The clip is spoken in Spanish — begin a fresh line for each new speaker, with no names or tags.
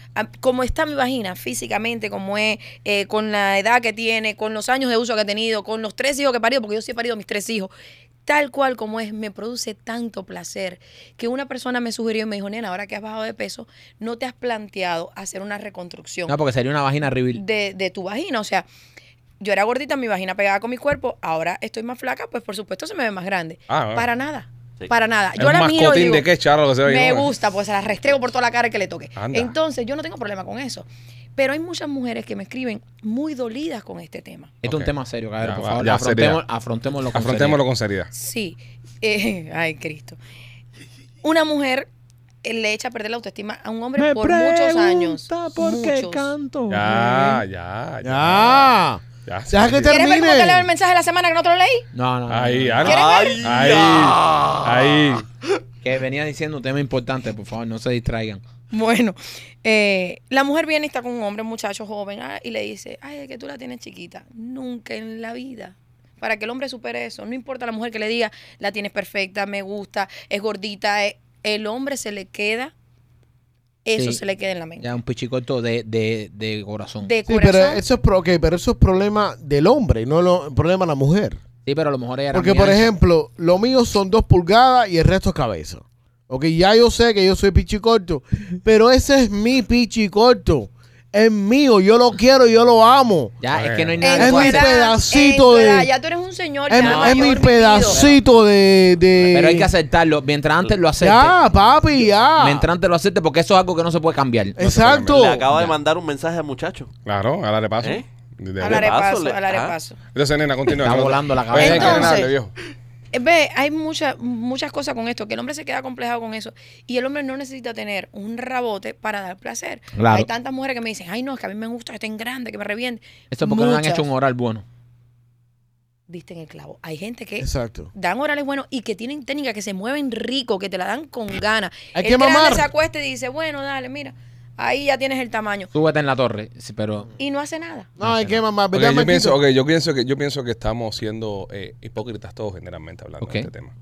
A- Como está mi vagina físicamente, como es, eh, con la edad que tiene, con los años de uso que ha tenido, con los tres hijos que he parido, porque yo sí he parido mis tres hijos, tal cual como es, me produce tanto placer que una persona me sugirió y me dijo, nena, ahora que has bajado de peso, no te has planteado hacer una reconstrucción
Ah, No, porque sería una vagina reveal.
de, de tu vagina. O sea, yo era gordita, mi vagina pegada con mi cuerpo, ahora estoy más flaca, pues por supuesto se me ve más grande.
Ah, bueno.
Para nada.
Sí.
Para nada.
Es
Yo
un
la miro y
mascotín
digo,
de qué charro que se ve. ahí,
me
¿no?
gusta, pues se la restrego por toda la cara que le toque.
Anda.
Entonces, yo no tengo problema con eso. Pero hay muchas mujeres que me escriben muy dolidas con este tema.
Esto es un
Ok.
tema serio, cabrón.
Ya,
Por
va,
favor,
ya,
afrontemos,
seriedad.
afrontémoslo con
Afrontémoslo con seriedad.
Sí. Eh, ay, Cristo. Una mujer eh, le echa a perder la autoestima a un hombre
seriedad.
por muchos años. Muchos.
canto.
Ya, ya, ya.
Ya.
Ya. sí.
Deja que
¿Quieres ver cómo te leo el
termine.
mensaje de la semana que no te lo leí?
No, no. no,
Ahí, ah.
no.
ahora.
Ay,
Ahí. Ahí.
Que venía diciendo un tema importante, por favor, no se distraigan.
Bueno, eh, la mujer viene y está con un hombre, un muchacho joven, ah, y le dice, ay, es que tú la tienes chiquita. Nunca en la vida. Para que el hombre supere eso, no importa la mujer que le diga, la tienes perfecta, me gusta, es gordita, eh", el hombre se le queda, eso
Sí.
se le queda en la mente.
Ya un pichicoto de, de, de corazón.
De
Sí, pero
corazón.
eso es, pro- ok, pero eso es problema del hombre, no lo, problema de la mujer.
Sí, pero a lo mejor ella era
Porque,
muy
por
ancha.
ejemplo, lo mío son dos pulgadas y el resto es cabeza. Ok, ya yo sé que yo soy pichi corto, pero ese es mi pichi corto. Es mío, yo lo quiero, yo lo amo.
Ya, es que no hay
Eh, En
nada.
Es
tu
que
mi
hacer.
edad,
pedacito
en tu
de-
edad, Ya tú eres un señor.
Es,
ya
es
mayor,
mi
vivido.
pedacito de, de-
Pero hay que aceptarlo. Mientras antes lo aceptes.
Ya, papi, ya.
Ah.
Mientras antes lo aceptes, porque eso es algo que no se puede cambiar.
Eh,
Exacto.
Le acaba de mandar un mensaje al muchacho.
Claro, ahora le paso.
¿Eh?
De- de-
Hablaré
paso,
paso,
le-
hablaré
ah.
paso.
Entonces, nena, continúa.
Está
Oye,
volando la
¿qué
cabeza.
nena
Entonces-
hable, viejo?
Eh, Ve, hay muchas muchas cosas con esto, que el hombre se queda complejado con eso. Y el hombre no necesita tener un rabote para dar placer.
Claro.
Hay tantas mujeres que me dicen, ay no, es que a mí me gusta que estén grandes, que me revienten.
Esto es porque no le han
Muchas.
hecho un oral bueno.
Viste en el clavo. Hay gente que
Exacto.
dan orales buenos y que tienen técnicas que se mueven rico, que te la dan con ganas.
Hay
El
que
grande
mamar.
se acuesta y dice, bueno, dale, mira, ahí ya tienes el tamaño.
Súbete en la torre. sí, pero.
Y no hace nada.
No, hay que mamar.
Ok,
¿verdad,
yo,
Marquito?
pienso, ok, yo pienso que yo pienso que estamos siendo eh, hipócritas todos generalmente hablando
Ok.
de este tema.